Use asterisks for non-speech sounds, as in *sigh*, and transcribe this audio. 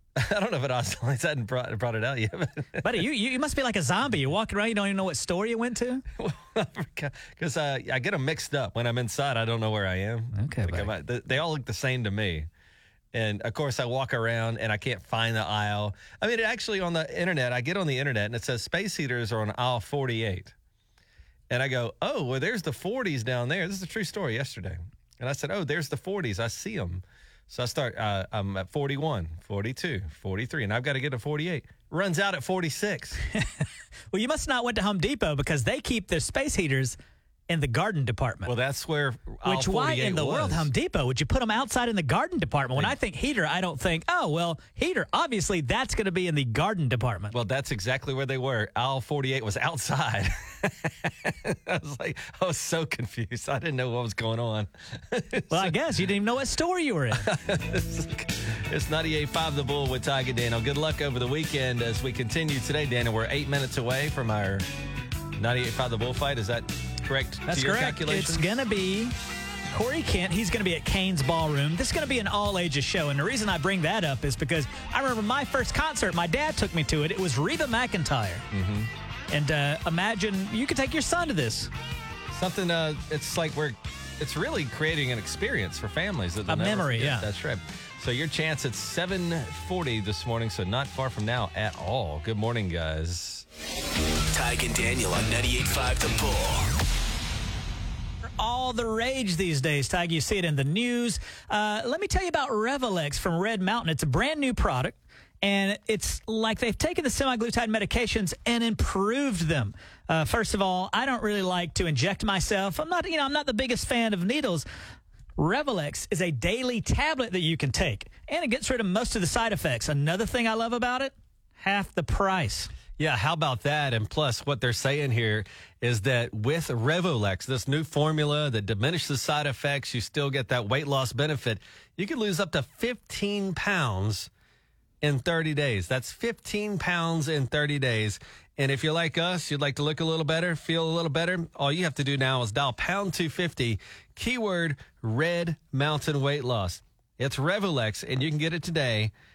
*laughs* I don't know if it oscillates. I hadn't brought, brought it out yet. but- Buddy, you, you, you must be like a zombie. You're walking around, you don't even know what store you went to. Because uh, I get them mixed up when I'm inside. I don't know where I am. Okay, Like, buddy. I'm at- they, they all look the same to me. And of course, I walk around and I can't find the aisle. I mean, it actually on the internet, I get on the internet and it says space heaters are on aisle 48. And I go, oh, well, there's the 40s down there. This is a true story yesterday. And I said, oh, there's the 40s. I see them. So I start, uh, I'm at 41, 42, 43, and I've got to get to 48. Runs out at *laughs* 46. Well, you must not went to Home Depot because they keep their space heaters in the garden department. well, that's where aisle which why 48 in the world was. Home Depot would you put them outside in the garden department? When I think heater, I don't think, oh well, heater. Obviously, that's going to be in the *laughs* garden department. Well, that's exactly where they were. Aisle 48 was outside. *laughs* I was like, I was so confused. I didn't know what was going on. *laughs* Well, I guess you didn't even know what store you were in. it's 98.5 The Bull with Tiger Daniel. Good luck over the weekend as we continue today, Daniel. We're eight minutes away from our 98.5 The Bull fight. Is that correct That's to your correct. calculations? It's going to be Corey Kent. He's going to be at Kane's Ballroom. This is going to be an all ages show. And the reason I bring that up is because I remember my first concert, my dad took me to it. It was Reba McIntyre. Mm-hmm. And uh, imagine you could take your son to this. Something, uh, it's like we're, it's really creating an experience for families. That they'll A never memory, forget. yeah. That's right. So your chance at 7.40 this morning, so not far from now at all. Good morning, guys. Tyke and Daniel on 98.5 The Bull. all the rage these days, Tiger. You see it in the news. Uh, let me tell you about Revelex from Red Mountain. It's a brand new product, and it's like they've taken the semi-glutide medications and improved them. Uh, first of all, I don't really like to inject myself. I'm not, you know, I'm not the biggest fan of needles. Revelex is a daily tablet that you can take, and it gets rid of most of the side effects. Another thing I love about it, half the price. Yeah, how about that? And plus, what they're saying here is that with Revolex, this new formula that diminishes side effects, you still get that weight loss benefit. You could lose up to 15 pounds in 30 days. That's 15 pounds in 30 days. And if you're like us, you'd like to look a little better, feel a little better, all you have to do now is dial pound 250, keyword Red Mountain Weight Loss. It's Revolex, and you can get it today.